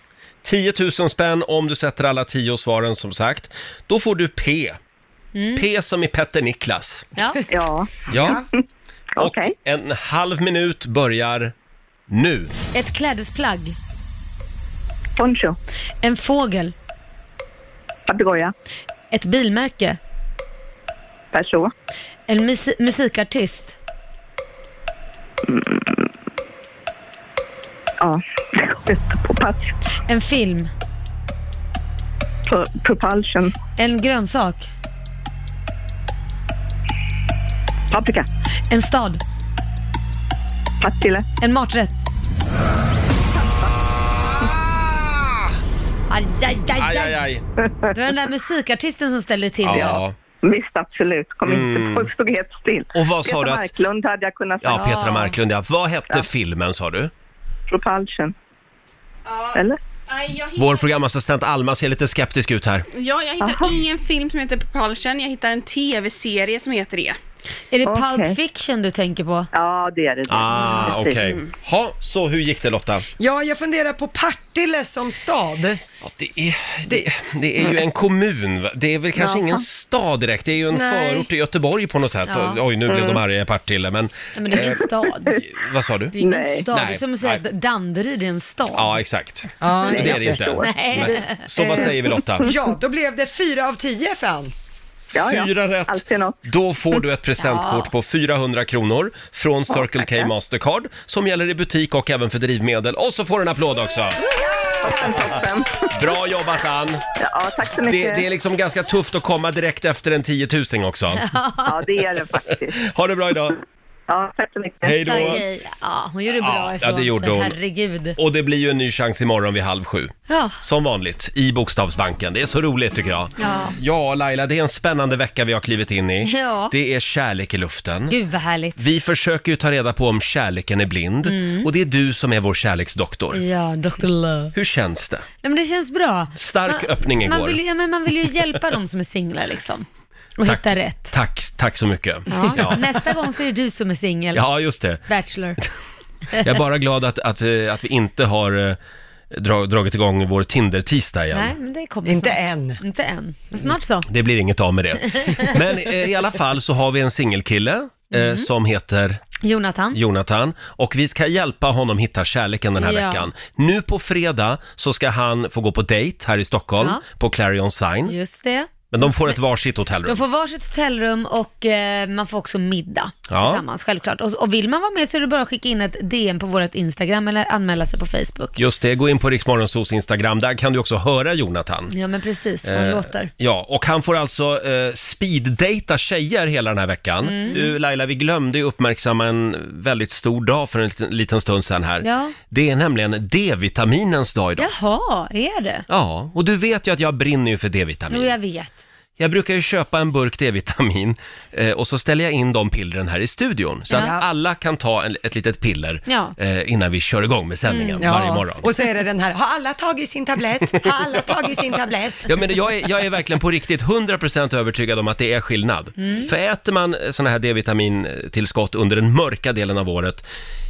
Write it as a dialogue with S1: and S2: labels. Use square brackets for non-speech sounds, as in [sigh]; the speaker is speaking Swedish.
S1: 10 000 spänn om du sätter alla tio svaren som sagt. Då får du P. P som i Petter Niklas.
S2: Ja.
S3: Ja,
S1: Ja. Och
S3: okej.
S1: en halv minut börjar nu.
S2: Ett klädesplagg.
S3: Poncho,
S2: En fågel.
S3: papegoja,
S2: Ett bilmärke.
S3: perso,
S2: En musi- musikartist.
S3: ja. [laughs] På pass,
S2: En film.
S3: Pro- propulsion,
S2: En grönsak.
S3: paprika,
S2: En stad.
S3: Partille,
S2: En maträtt.
S1: Ah!
S2: Aj, aj, aj, aj.
S1: Aj, aj, aj.
S2: Det var den där musikartisten som ställde till det.
S1: Ja.
S3: visst absolut. Kom inte på, stod helt still.
S1: Mm. Och vad sa
S3: Peter
S1: du att-
S3: Marklund hade jag kunnat säga.
S1: Ja, Petra Marklund, ja. Vad hette filmen sa du?
S3: Propulsion. Eller?
S4: Aj, jag,
S1: Vår
S4: hittar,
S1: programassistent Alma ser lite skeptisk ut här.
S4: ja, jag hittar ingen film som heter Propulsion, jag hittar en tv-serie som heter det.
S2: Är det
S3: Okej.
S2: Pulp Fiction du tänker på?
S3: Ja, det är det.
S1: Ah,
S3: Precis.
S1: okej. Ha, så hur gick det Lotta?
S5: Ja, jag funderar på Partille som stad.
S1: Ja, det, är, det, det är ju en kommun, va? det är väl kanske ingen stad direkt, det är ju en
S5: Nej.
S1: förort till Göteborg på något sätt.
S2: Ja.
S1: Oj, Oj, nu blev de arga i Partille, men
S2: Nej, men det är ju en stad. Det
S1: vad sa du?
S2: är ju
S3: Eh, Nej.
S2: en stad. Det är
S1: Nej.
S2: som att säga att Danderyd är en stad.
S1: Ja, exakt.
S5: Ja,
S1: det är det inte.
S2: Nej.
S1: Nej. Så vad säger vi Lotta?
S5: Ja, då blev det fyra av tio fan.
S3: Ja, ja.
S1: Fyra
S3: Alltid
S1: rätt.
S3: något.
S1: Då får du ett presentkort
S2: Ja.
S1: på 400 kronor från Circle K Mastercard som gäller i butik och även för drivmedel. Och så får du en applåd också!
S3: Toppen, toppen.
S1: Bra jobbat Ann!
S3: Ja, tack så
S1: Det,
S3: mycket.
S1: det är liksom ganska tufft att komma direkt efter en 10 000 också.
S3: Ja, det är det faktiskt.
S1: [laughs] Ha det bra idag!
S3: Ja, tack så mycket.
S1: Hej då!
S2: Tack, hej. Ja, hon gjorde bra
S1: ja,
S2: ifrån
S1: det gjorde
S2: sig.
S1: hon.
S2: Herregud.
S1: Och det blir ju en ny chans imorgon vid halv sju.
S2: Ja.
S1: Som vanligt, i Bokstavsbanken. Det är så roligt tycker jag.
S2: Ja.
S1: Ja, Laila, det är en spännande vecka vi har klivit in i.
S2: Ja.
S1: Det är kärlek i luften.
S2: Gud vad härligt.
S1: Vi försöker ju ta reda på om kärleken är blind och det är du som är vår kärleksdoktor.
S2: Mm. Ja, Dr. Love.
S1: Hur känns det?
S2: Nej, men det känns bra.
S1: Stark öppning igår.
S2: Man vill, ju- ja, men man vill ju hjälpa dem som är singlar liksom. Och
S1: Tack.
S2: hitta rätt.
S1: Tack, tack så mycket.
S2: Ja.
S1: Ja.
S2: Nästa gång så är det du som är singel.
S1: ja, just det. [laughs]
S2: Bachelor.
S1: Jag är bara glad att, att, eh, att vi inte har eh, dra, dragit igång vår Tinder-tisdag igen.
S2: Nej, men det kommer
S5: Inte
S2: snart.
S5: än.
S2: Inte än. Men snart så.
S1: Det blir inget av med
S2: [laughs]
S1: det. Men eh, i alla fall så har vi en singelkille eh,
S2: Mhm.
S1: som heter
S2: Jonathan.
S1: Jonathan och vi ska hjälpa honom hitta kärleken den här
S2: Ja.
S1: veckan. Nu på fredag så ska han få gå på dejt här i Stockholm
S2: Ja.
S1: på Clarion Sign.
S2: Just det.
S1: Men de får ett varsitt hotellrum.
S2: De får varsitt hotellrum och eh, man får också middag
S1: Ja.
S2: tillsammans, självklart. Och, och vill man vara med så är det bara att skicka in ett DM på vårt Instagram eller anmäla sig på Facebook.
S1: Just det, gå in på Riksmorgonsos Instagram. Där kan du också höra Jonathan.
S2: Ja, men precis.
S1: Eh,
S2: Vad han låter.
S1: Ja, och han får alltså eh, speeddejta tjejer hela den här veckan.
S2: Mm.
S1: Du Laila, vi glömde ju uppmärksamma en väldigt stor dag för en liten, liten stund sedan här.
S2: Ja.
S1: Det är nämligen D-vitaminens dag idag.
S2: Jaha, är det?
S1: Ja, och du vet ju att jag brinner ju för
S2: Jo,
S1: D-vitamin.
S2: jag
S1: Jag...
S2: vet.
S1: brukar ju köpa en burk D-vitamin eh, och så ställer jag in de pillren här i studion så
S2: Ja.
S1: att alla kan ta en, ett litet piller
S2: Ja. Mm.
S1: eh, innan vi kör igång med sändningen varje morgon.
S5: Och så är det den här, har alla tagit sin tablett? Har alla tagit
S1: [laughs]
S5: sin tablett?
S1: Jag, menar, jag, är, jag är verkligen på riktigt 100% övertygad om att det är skillnad.
S2: Mm.
S1: För äter man sådana här D-vitamintillskott under den mörka delen av året,